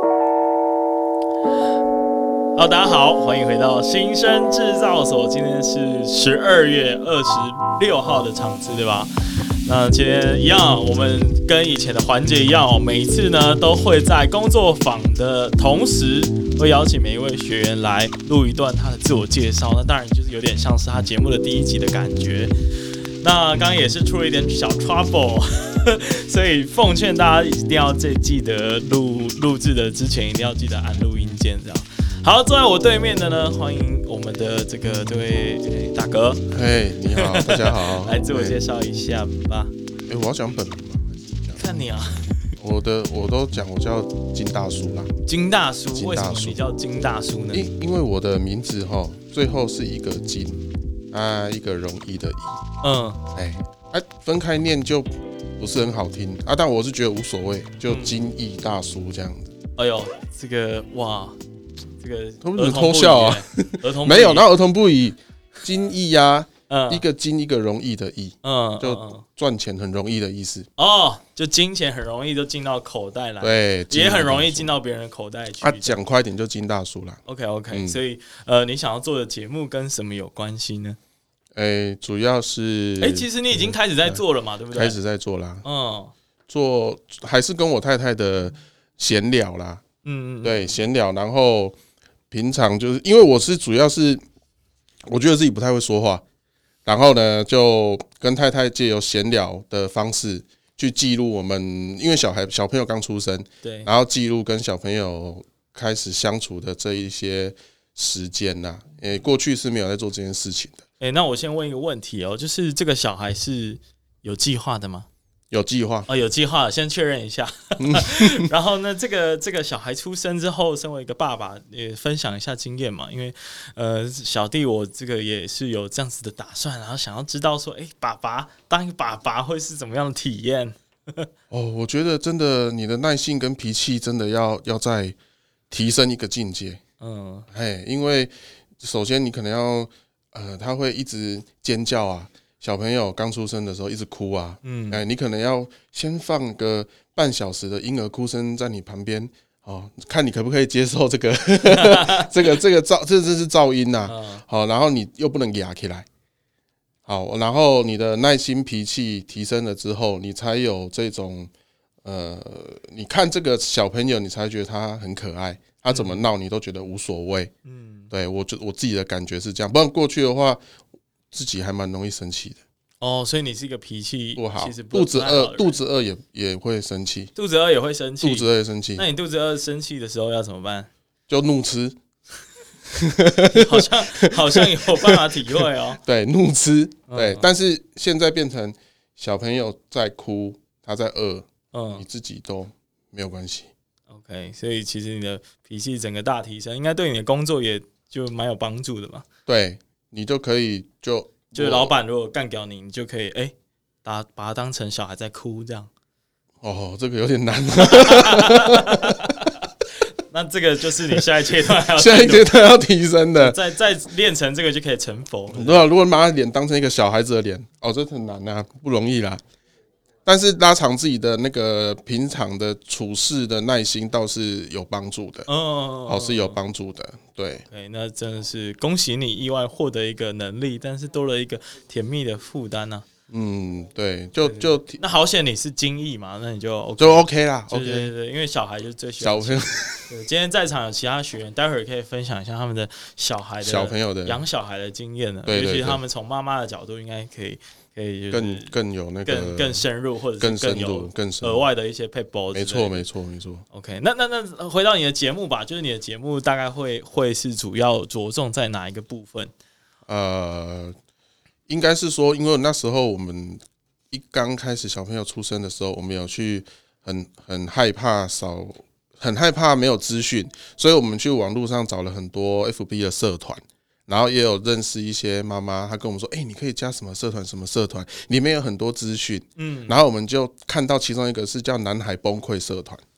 Hello，大家好，欢迎回到新生制造所。今天是十二月二十六号的场次，对吧？那今天一样，我们跟以前的环节一样、哦，每一次呢都会在工作坊的同时，会邀请每一位学员来录一段他的自我介绍。那当然就是有点像是他节目的第一集的感觉。那刚刚也是出了一点小 trouble，所以奉劝大家一定要这记得录录制的之前一定要记得按录音键这样。好，坐在我对面的呢，欢迎我们的这个这位诶大哥，，哎，你好，大家好 来自我介绍。绍一下吧。哎，我要讲本名吗？还是讲看你啊，我的我都讲我叫金大叔啦，金大叔，金大叔为什么你叫金大叔呢？因因为我的名字哈，最后是一个金啊，一个容易的易，嗯，哎，啊，分开念就不是很好听啊，但我是觉得无所谓，就嗯金易大叔这样子。哎呦，这个哇，这个他们儿怎么童不宜偷笑啊？儿童不宜没有，那儿童不宜，金易呀， 嗯一个金一个容易的易，嗯就嗯嗯赚钱很容易的意思。哦，就金钱很容易就进到口袋来，对，啊金啊也很容易大叔进到别人的口袋去啊，。讲快一点就金大叔啦。 OK OK，嗯所以呃，你想要做的节目跟什么有关系呢？哎，主要是哎，其实你已经开始在做了嘛，对不对？开，始在做啦。嗯做还是跟我太太的闲聊啦，嗯嗯，对，闲聊。然后平常就是因为我是主要是我觉得自己不太会说话，然后呢就跟太太借由闲聊的方式去记录我们，因为小孩小朋友刚出生，对，然后记录跟小朋友开始相处的这一些时间呐。诶，过去是没有在做这件事情的，哎、那我先问一个问题哦，就是这个小孩是有计划的吗？有计划。哦，有计划的，先确认一下。嗯 然后呢，这个这个小孩出生之后，身为一个爸爸，也分享一下经验嘛，因为呃，小弟我这个也是有这样子的打算，然后想要知道说，哎、爸爸当一个爸爸会是怎么样的体验？哦，我觉得真的，你的耐性跟脾气真的要要再提升一个境界。嗯，哎，因为首先你可能要，呃，他会一直尖叫啊，小朋友刚出生的时候一直哭啊，嗯哎，你可能要先放个半小时的婴儿哭声在你旁边。哦，看你可不可以接受这个， 这个这个噪，这这是噪音呐、嗯好，然后你又不能压起来。好，然后你的耐心脾气提升了之后，你才有这种呃，你看这个小朋友，你才觉得他很可爱，他啊怎么闹你都觉得无所谓。嗯，对我就我自己的感觉是这样，不然过去的话，自己还蛮容易生气的，哦，所以你是一个脾气不好其实，不肚子不太好的饿，人肚子饿也也会生气，肚子饿也会生气，肚子饿也生气，那你肚子饿生气的时候要怎么办？ 就怒吃，好像好像有办法体会哦。对，怒吃，对嗯。但是现在变成小朋友在哭，他在饿，嗯你，自己都没有关系。 OK，所以其实你的脾气整个大提升，应该对你的工作也就蛮有帮助的吧？对你就可以就就是老板如果干掉你，你就可以哎，把把他当成小孩在哭这样。哦，这个有点难。 那这个就是你下一阶段 还要下一再努阶段要提 升的，再再练成这个就可以成佛了。如啊果如果把脸当成一个小孩子的脸，哦，这很难啊，不容易啦。但是拉长自己的那个平常的处事的耐心，倒是有帮助的，嗯，哦，是有。帮助的。对，对，那真的是恭喜你意外获得一个能力，但是多了一个甜蜜的负担呢、嗯，对，就就那好险你是精益嘛，那你就 OK。就 OK 啦对对，OK。对对，因为小孩就是最喜欢小朋友对，今天在场有其他学员，待会儿可以分享一下他们的小孩的小朋友的养小孩的经验呢。对对也许对他们从妈妈的角度，应该可以可以就是更更有那更个更深入，或者更是深入有更深额入，外的一些配 a 没错没错没错。 OK，那那那回到你的节目吧，就是你的节目大概会会是主要着重在哪一个部分？呃，应该是说，因为那时候我们一刚开始小朋友出生的时候，我们有去很很害怕少，很害怕没有资讯，所以我们去网络上找了很多 FB 的社团。然后也有认识一些妈妈，她跟我们说：“哎、你可以加什么社团？什么社团里面有很多资讯。”嗯，然后我们就看到其中一个是叫“男孩崩溃社团”，